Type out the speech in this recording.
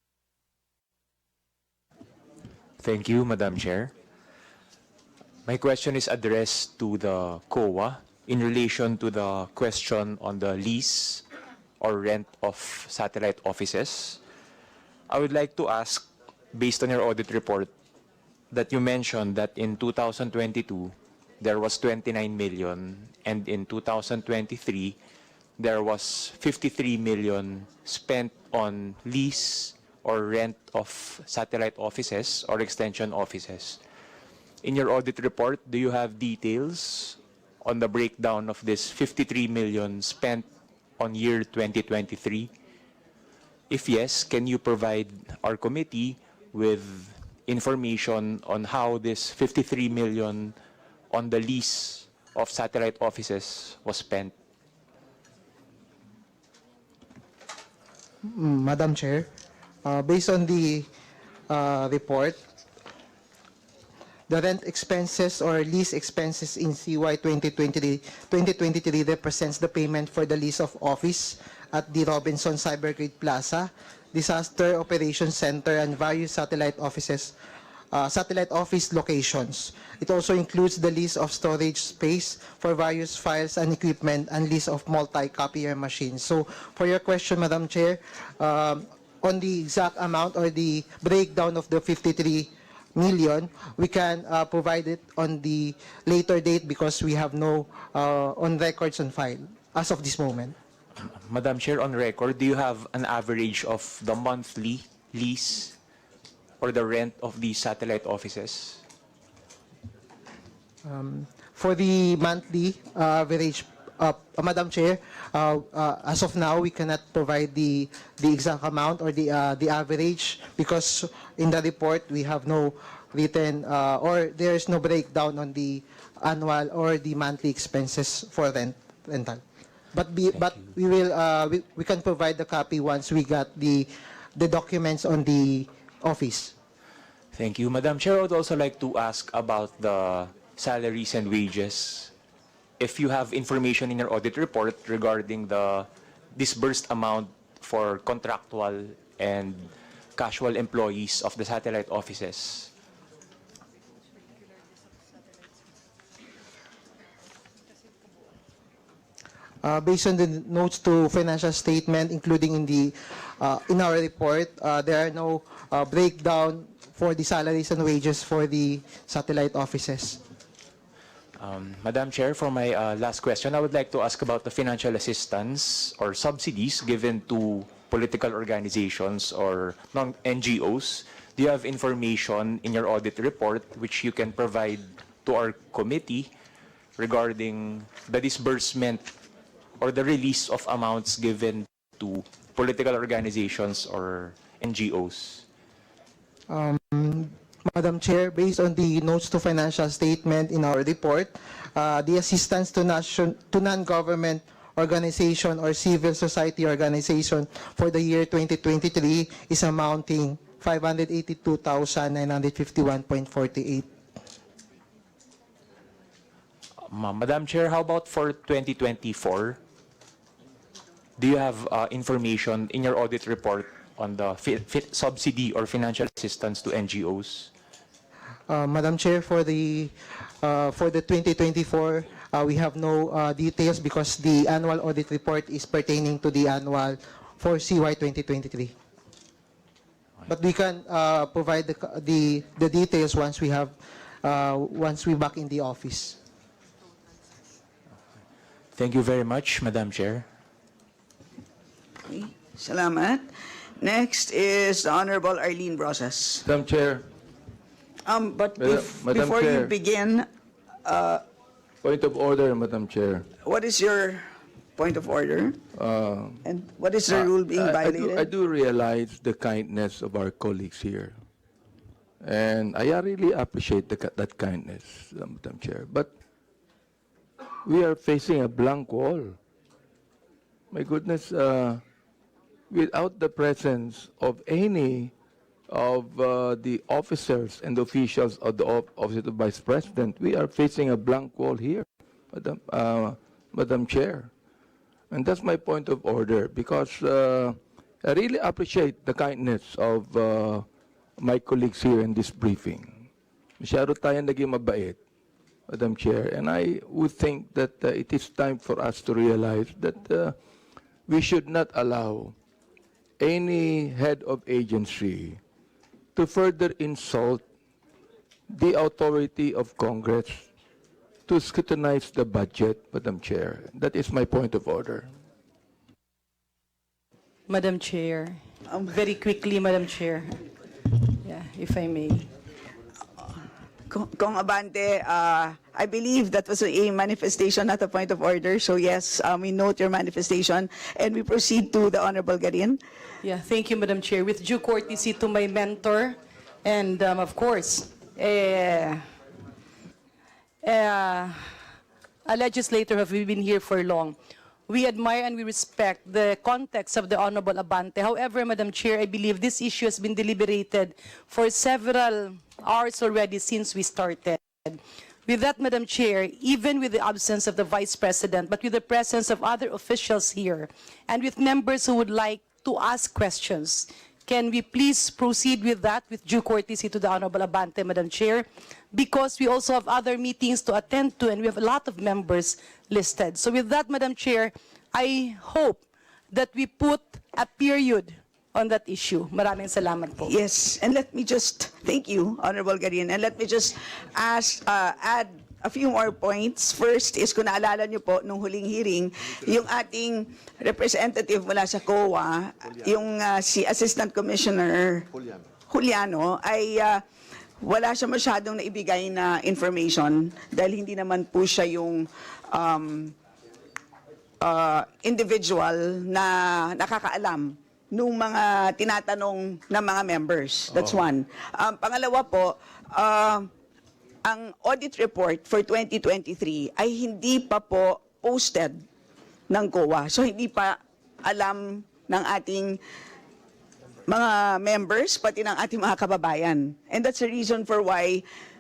Thank you, Madam Chair. My question is addressed to the COA in relation to the question on the lease or rent of satellite offices. I would like to ask, based on your audit report, that you mentioned that in 2022, there was 29 million, and in 2023, there was 53 million spent on lease or rent of satellite offices or extension offices. In your audit report, do you have details on the breakdown of this 53 million spent on year 2023? If yes, can you provide our committee with information on how this 53 million on the lease of satellite offices was spent? Mm, Madam Chair, uh, based on the uh, report, the rent expenses or lease expenses in CY 2023, 2023 represents the payment for the lease of office at the Robinson Cybergrid Plaza, Disaster Operations Center, and various satellite offices, uh, satellite office locations. It also includes the lease of storage space for various files and equipment and lease of multi-copier machines. So for your question, Madam Chair, um, on the exact amount or the breakdown of the 53 million, we can uh, provide it on the later date because we have no uh, on records on file as of this moment. Madam Chair, on record, do you have an average of the monthly lease or the rent of these satellite offices? For the monthly uh, average, uh, Madam Chair, uh, uh, as of now, we cannot provide the the exact amount or the uh, the average because in the report we have no written uh, or there is no breakdown on the annual or the monthly expenses for rent rental. but be, but we will uh, we, we can provide the copy once we got the the documents on the office. Thank you. Madam Chair, I would also like to ask about the salaries and wages. If you have information in your audit report regarding the disbursed amount for contractual and casual employees of the satellite offices. Uh, based on the notes to financial statement, including in the uh, in our report, uh, there are no uh, breakdown for the salaries and wages for the satellite offices. Um, Madam Chair, for my uh, last question, I would like to ask about the financial assistance or subsidies given to political organizations or non-NGOs. Do you have information in your audit report which you can provide to our committee regarding the disbursement or the release of amounts given to political organizations or NGOs? Madam Chair, based on the notes to financial statement in our report, uh, the assistance to nation, to non-government organization or civil society organization for the year 2023 is amounting 582,951.48. Ma- Madam Chair, how about for 2024? Do you have uh, information in your audit report on the fi- fi- subsidy or financial assistance to NGOs? Uh, Madam Chair, for the, uh, for the 2024, uh, we have no uh, details because the annual audit report is pertaining to the annual for CY 2023. But we can uh, provide the, the, the details once we have, uh, once we back in the office. Thank you very much, Madam Chair. Okay, Salamat. Next is the Honorable Arlene Brosas. Madam Chair, Um, but Madam- bef- Madam before you Chair. begin, point of order, Madam Chair. what is your point of order? Uh, And what is the rule being I- I do- violated? I do realize the kindness of our colleagues here. And I really appreciate the, ki- that kindness, uh, Madam Chair. But we are facing a blank wall. My goodness, uh, without the presence of any of uh, the officers and officials of the of- Office of the Vice President, we are facing a blank wall here, Madam, uh, Madam Chair. And that's my point of order because uh, I really appreciate the kindness of uh, my colleagues here in this briefing. Masyado tayo naging mabait, Madam Chair, and I would think that uh, it is time for us to realize that uh, we should not allow any head of agency to further insult the authority of Congress to scrutinize the budget, Madam Chair. That is my point of order. Madam Chair, very quickly, Madam Chair, yeah, if I may. Kong Abante, uh, I believe that was a manifestation, not a point of order. So yes, um, we note your manifestation and we proceed to the Honorable Garin. Yeah, thank you, Madam Chair. With due courtesy to my mentor, and um, of course, a legislator have we been here for long. We admire and we respect the context of the Honorable Abante. However, Madam Chair, I believe this issue has been deliberated for several hours already since we started. With that, Madam Chair, even with the absence of the Vice President, but with the presence of other officials here, and with members who would like to ask questions, can we please proceed with that with due courtesy to the Honorable Abante, Madam Chair? Because we also have other meetings to attend to, and we have a lot of members listed. So with that, Madam Chair, I hope that we put a period on that issue. Maraming salamat po. Yes, and let me just, thank you, Honorable Garin, and let me just ask, uh, add a few more points. First is, kung naalala niyo po, nung huling hearing, yung ating representative mula sa COA, yung uh, si Assistant Commissioner Juliano, ay uh, wala siya masyadong naibigay na information dahil hindi naman po siya yung um, uh, individual na nakakaalam nung mga tinatanong ng mga members. That's one. Um, pangalawa po, uh, ang audit report for 2023 ay hindi pa po posted ng COA. So hindi pa alam ng ating mga members, pati ng ating mga kababayan. And that's the reason for why